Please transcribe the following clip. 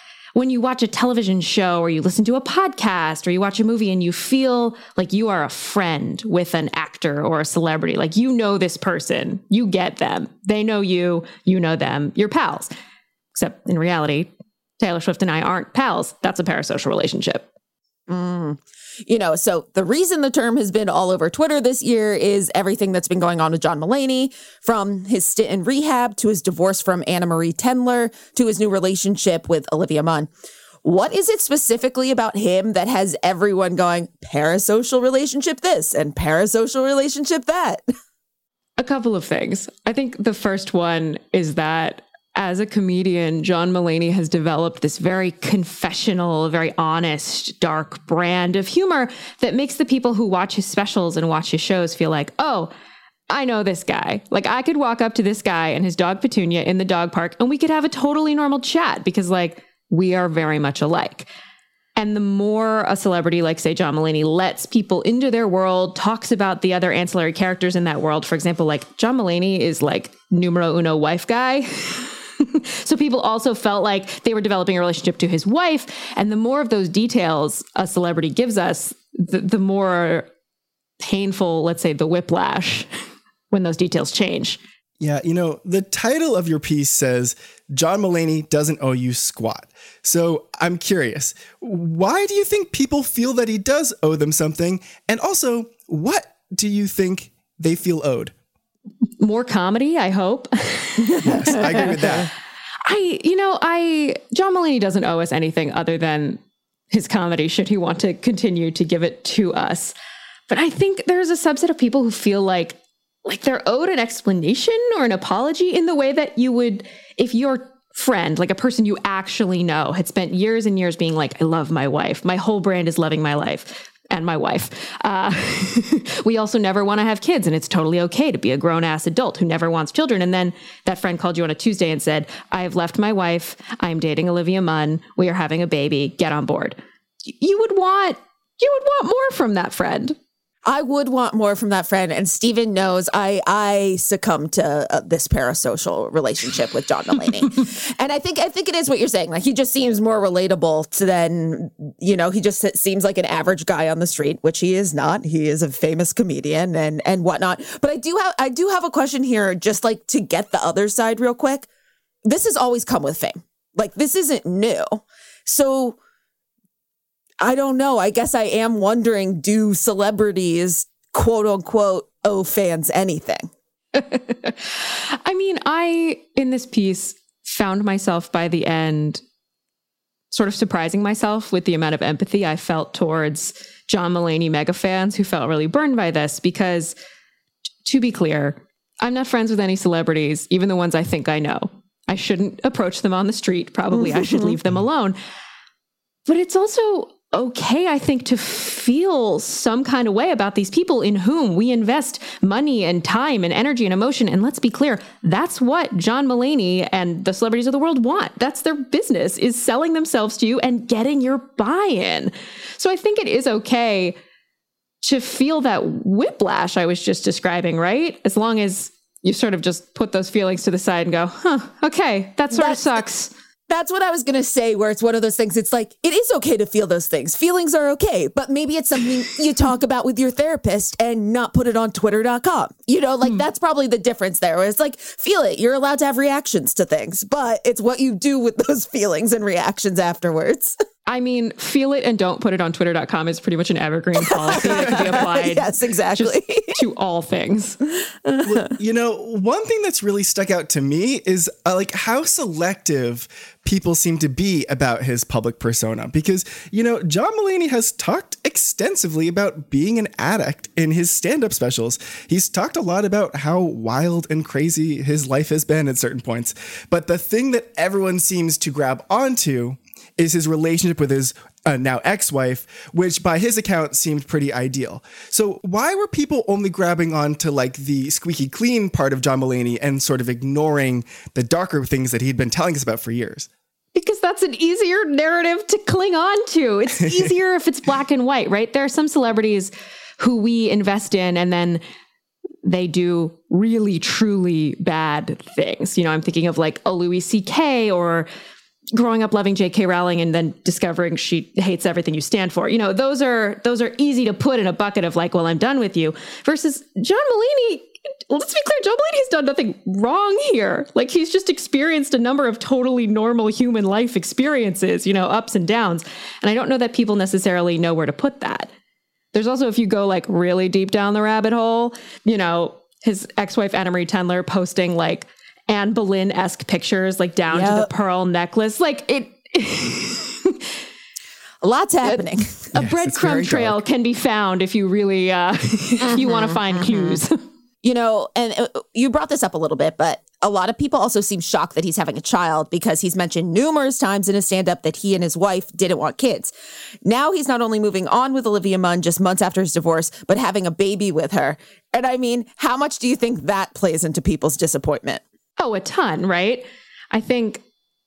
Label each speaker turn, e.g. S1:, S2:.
S1: when you watch a television show or you listen to a podcast or you watch a movie and you feel like you are a friend with an actor or a celebrity, like you know this person, you get them, they know you, you know them, you're pals. Except in reality, Taylor Swift and I aren't pals. That's a parasocial relationship. Mm.
S2: you know, so the reason the term has been all over Twitter this year is everything that's been going on with John Mulaney, from his stint in rehab to his divorce from Anna Marie Tendler to his new relationship with Olivia Munn. What is it specifically about him that has everyone going parasocial relationship this and parasocial relationship that?
S1: A couple of things. I think the first one is that as a comedian, John Mulaney has developed this very confessional, very honest, dark brand of humor that makes the people who watch his specials and watch his shows feel like, oh, I know this guy. Like I could walk up to this guy and his dog Petunia in the dog park and we could have a totally normal chat because like we are very much alike. And the more a celebrity like, say, John Mulaney lets people into their world, talks about the other ancillary characters in that world. For example, like John Mulaney is like numero uno wife guy. so people also felt like they were developing a relationship to his wife. And the more of those details a celebrity gives us, the, the more painful, let's say, the whiplash when those details change.
S3: Yeah, you know, the title of your piece says John Mulaney doesn't owe you squat. So I'm curious, why do you think people feel that he does owe them something? And also, what do you think they feel owed?
S1: More comedy, I hope.
S3: Yes, I agree with that.
S1: I, you know, I, John Mulaney doesn't owe us anything other than his comedy, should he want to continue to give it to us. But I think there's a subset of people who feel like, like they're owed an explanation or an apology in the way that you would if your friend, like a person you actually know, had spent years and years being like, I love my wife. My whole brand is loving my life. And my wife. Uh, we also never want to have kids, and it's totally okay to be a grown ass adult who never wants children. And then that friend called you on a Tuesday and said, I have left my wife. I'm dating Olivia Munn. We are having a baby. Get on board. You would want you would want more from that friend.
S2: I would want more from that friend, and Stephen knows I I succumb to uh, this parasocial relationship with John Mulaney, and I think I think it is what you're saying. Like he just seems more relatable to than you know. He just seems like an average guy on the street, which he is not. He is a famous comedian and and whatnot. But I do have I do have a question here, just like to get the other side real quick. This has always come with fame. Like this isn't new. So I don't know. I guess I am wondering do celebrities, quote unquote, owe fans anything?
S1: I mean, I, in this piece, found myself by the end sort of surprising myself with the amount of empathy I felt towards John Mulaney mega fans who felt really burned by this because, to be clear, I'm not friends with any celebrities, even the ones I think I know. I shouldn't approach them on the street. Probably I should leave them alone. But it's also okay, I think, to feel some kind of way about these people in whom we invest money and time and energy and emotion. And let's be clear, that's what John Mulaney and the celebrities of the world want. That's their business is selling themselves to you and getting your buy-in. So I think it is okay to feel that whiplash I was just describing, right? As long as you sort of just put those feelings to the side and go, huh, okay, that sort that's, of sucks
S2: that's what I was going to say, where it's one of those things. It's like, it is okay to feel those things. Feelings are okay, but maybe it's something you talk about with your therapist and not put it on twitter.com. You know, like mm. that's probably the difference there. It's like, feel it. You're allowed to have reactions to things, but it's what you do with those feelings and reactions afterwards.
S1: I mean, feel it and don't put it on twitter.com is pretty much an evergreen policy that can be applied.
S2: yes, exactly.
S1: to all things.
S3: well, you know, one thing that's really stuck out to me is uh, like how selective people seem to be about his public persona. Because, you know, John Mulaney has talked extensively about being an addict in his stand up specials. He's talked a lot about how wild and crazy his life has been at certain points. But the thing that everyone seems to grab onto is his relationship with his uh, now ex-wife, which by his account seemed pretty ideal. So why were people only grabbing on to like the squeaky clean part of John Mulaney and sort of ignoring the darker things that he'd been telling us about for years?
S1: Because that's an easier narrative to cling on to. It's easier if it's black and white, right? There are some celebrities who we invest in and then they do really truly bad things. You know, I'm thinking of like a Louis C.K. or growing up loving J.K. Rowling and then discovering she hates everything you stand for. You know, those are those are easy to put in a bucket of like, well, I'm done with you. Versus John Mulaney. Let's be clear, John Mulaney's done nothing wrong here. Like he's just experienced a number of totally normal human life experiences, you know, ups and downs. And I don't know that people necessarily know where to put that. There's also, if you go like really deep down the rabbit hole, you know, his ex-wife Anna Marie Tendler posting like Anne Boleyn esque pictures, like down yep. to the pearl necklace. Like it.
S2: Lots happening.
S1: A, a yes, breadcrumb trail dark. can be found if you really, uh, if you want to find mm-hmm. clues.
S2: You know, and uh, you brought this up a little bit, but a lot of people also seem shocked that he's having a child because he's mentioned numerous times in his stand up that he and his wife didn't want kids. Now he's not only moving on with Olivia Munn just months after his divorce, but having a baby with her. And I mean, how much do you think that plays into people's disappointment?
S1: Oh, a ton, right? I think